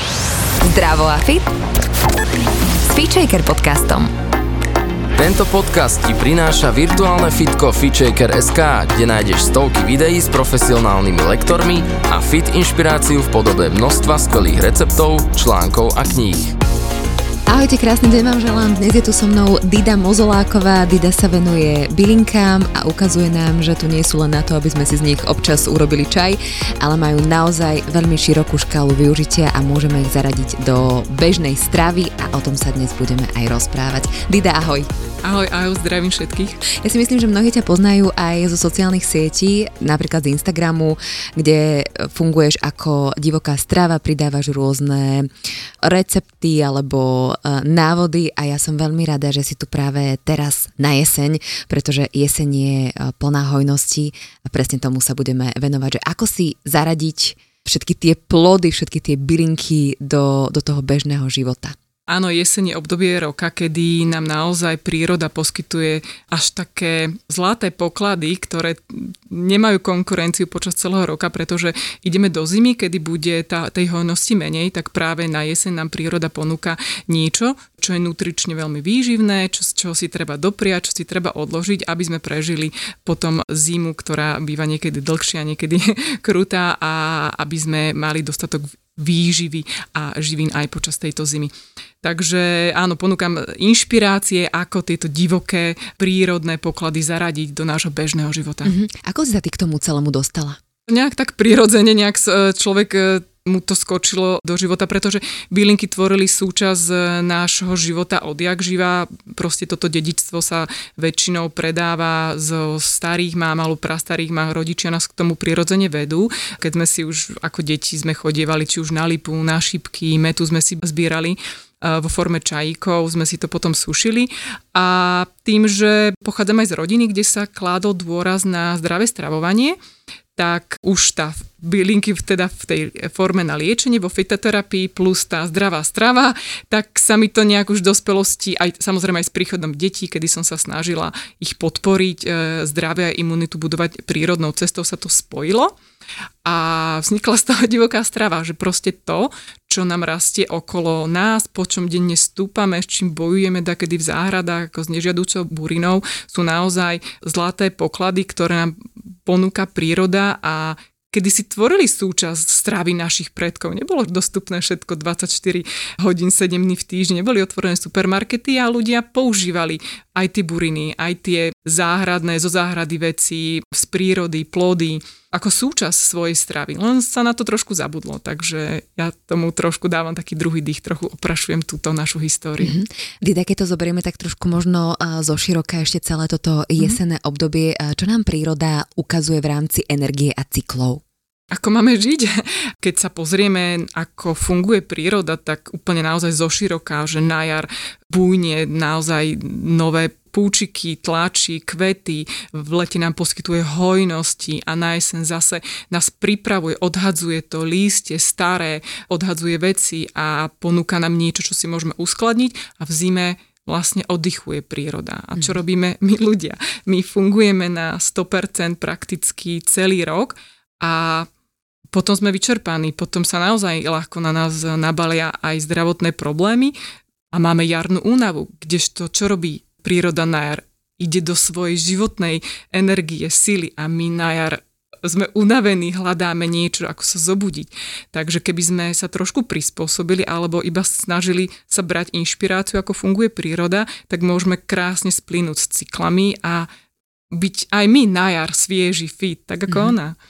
Zdravo a fit s FitShaker podcastom. Tento podcast ti prináša virtuálne fitko FitShaker.sk, kde nájdeš stovky videí s profesionálnymi lektormi a fit inšpiráciu v podobe množstva skvelých receptov, článkov a kníh. Ahojte, krásny deň vám želám. Dnes je tu so mnou Dida Mozoláková. Dida sa venuje bylinkám a ukazuje nám, že tu nie sú len na to, aby sme si z nich občas urobili čaj, ale majú naozaj veľmi širokú škálu využitia a môžeme ich zaradiť do bežnej stravy a o tom sa dnes budeme aj rozprávať. Dida, ahoj. Ahoj, ahoj, zdravím všetkých. Ja si myslím, že mnohí ťa poznajú aj zo sociálnych sietí, napríklad z Instagramu, kde funguješ ako divoká strava, pridávaš rôzne recepty alebo návody a ja som veľmi rada, že si tu práve teraz na jeseň, pretože jeseň je e, plná hojnosti a presne tomu sa budeme venovať, že ako si zaradiť všetky tie plody, všetky tie bylinky do, do toho bežného života. Áno, jeseň je obdobie roka, kedy nám naozaj príroda poskytuje až také zlaté poklady, ktoré nemajú konkurenciu počas celého roka, pretože ideme do zimy, kedy bude tá, tej hojnosti menej, tak práve na jeseň nám príroda ponúka niečo, čo je nutrične veľmi výživné, čo, čo si treba dopriať, čo si treba odložiť, aby sme prežili potom zimu, ktorá býva niekedy dlhšia, niekedy krutá a aby sme mali dostatok výživy a živín aj počas tejto zimy. Takže áno, ponúkam inšpirácie, ako tieto divoké, prírodné poklady zaradiť do nášho bežného života. Mm-hmm. Ako si sa ty k tomu celému dostala? Nejak tak prirodzene, nejak človek mu to skočilo do života, pretože bylinky tvorili súčasť e, nášho života odjak živa. Proste toto dedičstvo sa väčšinou predáva zo starých mám alebo prastarých mám. Rodičia nás k tomu prirodzene vedú. Keď sme si už ako deti sme chodievali či už na lipu, na šipky, metu sme si zbierali e, vo forme čajíkov, sme si to potom sušili. A tým, že pochádzam aj z rodiny, kde sa kládol dôraz na zdravé stravovanie, tak už tá bylinky teda v tej forme na liečenie vo fitoterapii plus tá zdravá strava, tak sa mi to nejak už v dospelosti, aj samozrejme aj s príchodom detí, kedy som sa snažila ich podporiť, e, zdravie a imunitu budovať prírodnou cestou, sa to spojilo a vznikla z toho divoká strava, že proste to, čo nám rastie okolo nás, po čom denne stúpame, s čím bojujeme kedy v záhradách ako s nežiaducou burinou, sú naozaj zlaté poklady, ktoré nám ponúka príroda a kedy si tvorili súčasť stravy našich predkov. Nebolo dostupné všetko 24 hodín, 7 dní v týždni, neboli otvorené supermarkety a ľudia používali aj tie buriny, aj tie záhradné, zo záhrady veci, z prírody, plody, ako súčasť svojej stravy. Len sa na to trošku zabudlo, takže ja tomu trošku dávam taký druhý dých, trochu oprašujem túto našu históriu. Mm-hmm. Dida, keď to zoberieme tak trošku možno zo široka ešte celé toto mhm. jesenné mm-hmm. obdobie, čo nám príroda ukazuje v rámci energie a cyklov? Ako máme žiť? Keď sa pozrieme, ako funguje príroda, tak úplne naozaj zoširoká, že na jar bújne naozaj nové púčiky, tlačí, kvety, v lete nám poskytuje hojnosti a na jeseň zase nás pripravuje, odhadzuje to lístie staré, odhadzuje veci a ponúka nám niečo, čo si môžeme uskladniť a v zime vlastne oddychuje príroda. A čo mhm. robíme my ľudia? My fungujeme na 100% prakticky celý rok a potom sme vyčerpaní, potom sa naozaj ľahko na nás nabalia aj zdravotné problémy a máme jarnú únavu, kdežto čo robí príroda na jar ide do svojej životnej energie, sily a my na jar sme unavení, hľadáme niečo, ako sa zobudiť. Takže keby sme sa trošku prispôsobili alebo iba snažili sa brať inšpiráciu, ako funguje príroda, tak môžeme krásne splínuť s cyklami a byť aj my na jar svieži, fit, tak ako mm-hmm. ona.